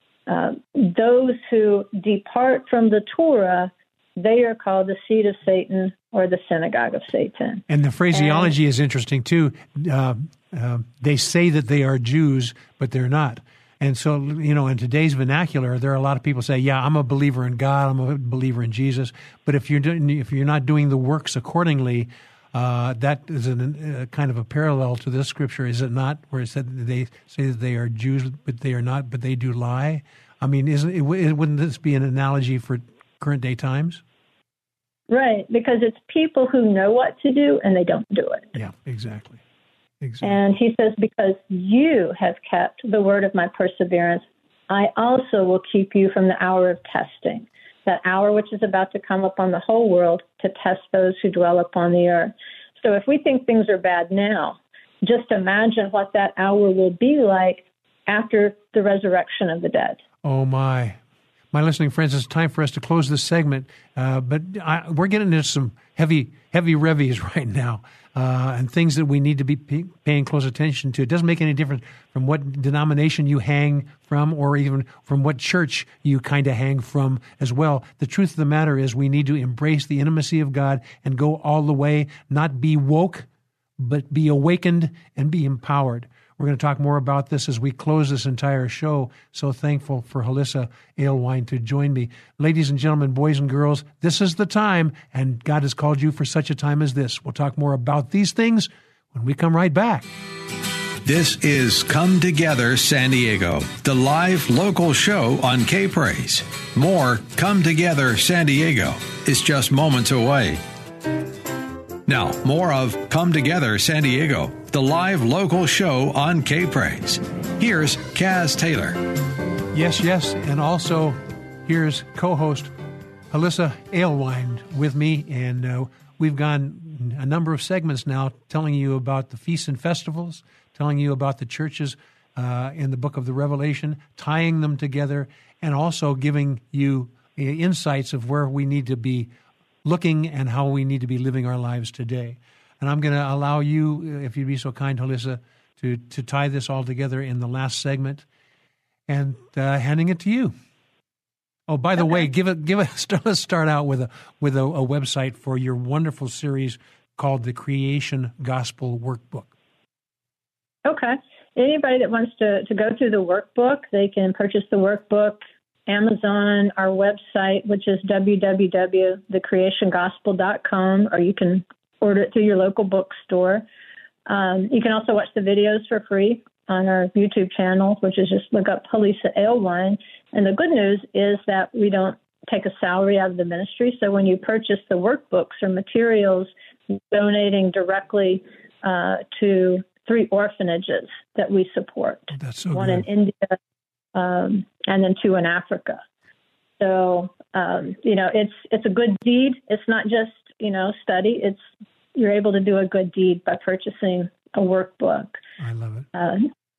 uh, those who depart from the Torah, they are called the seed of Satan or the synagogue of Satan. And the phraseology and, is interesting too. Uh, uh, they say that they are Jews, but they're not. And so, you know, in today's vernacular, there are a lot of people say, "Yeah, I'm a believer in God. I'm a believer in Jesus." But if you're doing, if you're not doing the works accordingly, uh, that is a uh, kind of a parallel to this scripture, is it not? Where it said that they say that they are Jews, but they are not, but they do lie. I mean, isn't it, wouldn't this be an analogy for current day times? Right, because it's people who know what to do and they don't do it. Yeah, exactly. Exactly. And he says, Because you have kept the word of my perseverance, I also will keep you from the hour of testing, that hour which is about to come upon the whole world to test those who dwell upon the earth. So if we think things are bad now, just imagine what that hour will be like after the resurrection of the dead. Oh, my. My listening friends, it's time for us to close this segment, uh, but I, we're getting into some heavy, heavy revies right now uh, and things that we need to be paying close attention to. It doesn't make any difference from what denomination you hang from or even from what church you kind of hang from as well. The truth of the matter is we need to embrace the intimacy of God and go all the way, not be woke, but be awakened and be empowered. We're going to talk more about this as we close this entire show. So thankful for Hollisa Alewine to join me. Ladies and gentlemen, boys and girls, this is the time, and God has called you for such a time as this. We'll talk more about these things when we come right back. This is Come Together San Diego, the live local show on K Praise. More Come Together San Diego is just moments away. Now, more of Come Together San Diego the live local show on K Praise. Here's Caz Taylor. Yes, yes, and also here's co-host Hollisa Alewine with me, and uh, we've gone a number of segments now telling you about the feasts and festivals, telling you about the churches uh, in the book of the Revelation, tying them together, and also giving you insights of where we need to be looking and how we need to be living our lives today. And I'm going to allow you, if you'd be so kind, Hollisa, to, to tie this all together in the last segment and uh, handing it to you. Oh, by the okay. way, give it, give. Let's start out with a with a, a, website for your wonderful series called the Creation Gospel Workbook. Okay. Anybody that wants to, to go through the workbook, they can purchase the workbook, Amazon, our website, which is www.thecreationgospel.com, or you can order it through your local bookstore. Um, you can also watch the videos for free on our YouTube channel, which is just look up Hollisa Alewine. And the good news is that we don't take a salary out of the ministry. So when you purchase the workbooks or materials, donating directly uh, to three orphanages that we support. That's so One good. in India um, and then two in Africa. So um, you know, it's it's a good deed. It's not just you know study. It's you're able to do a good deed by purchasing a workbook. I love it. Uh,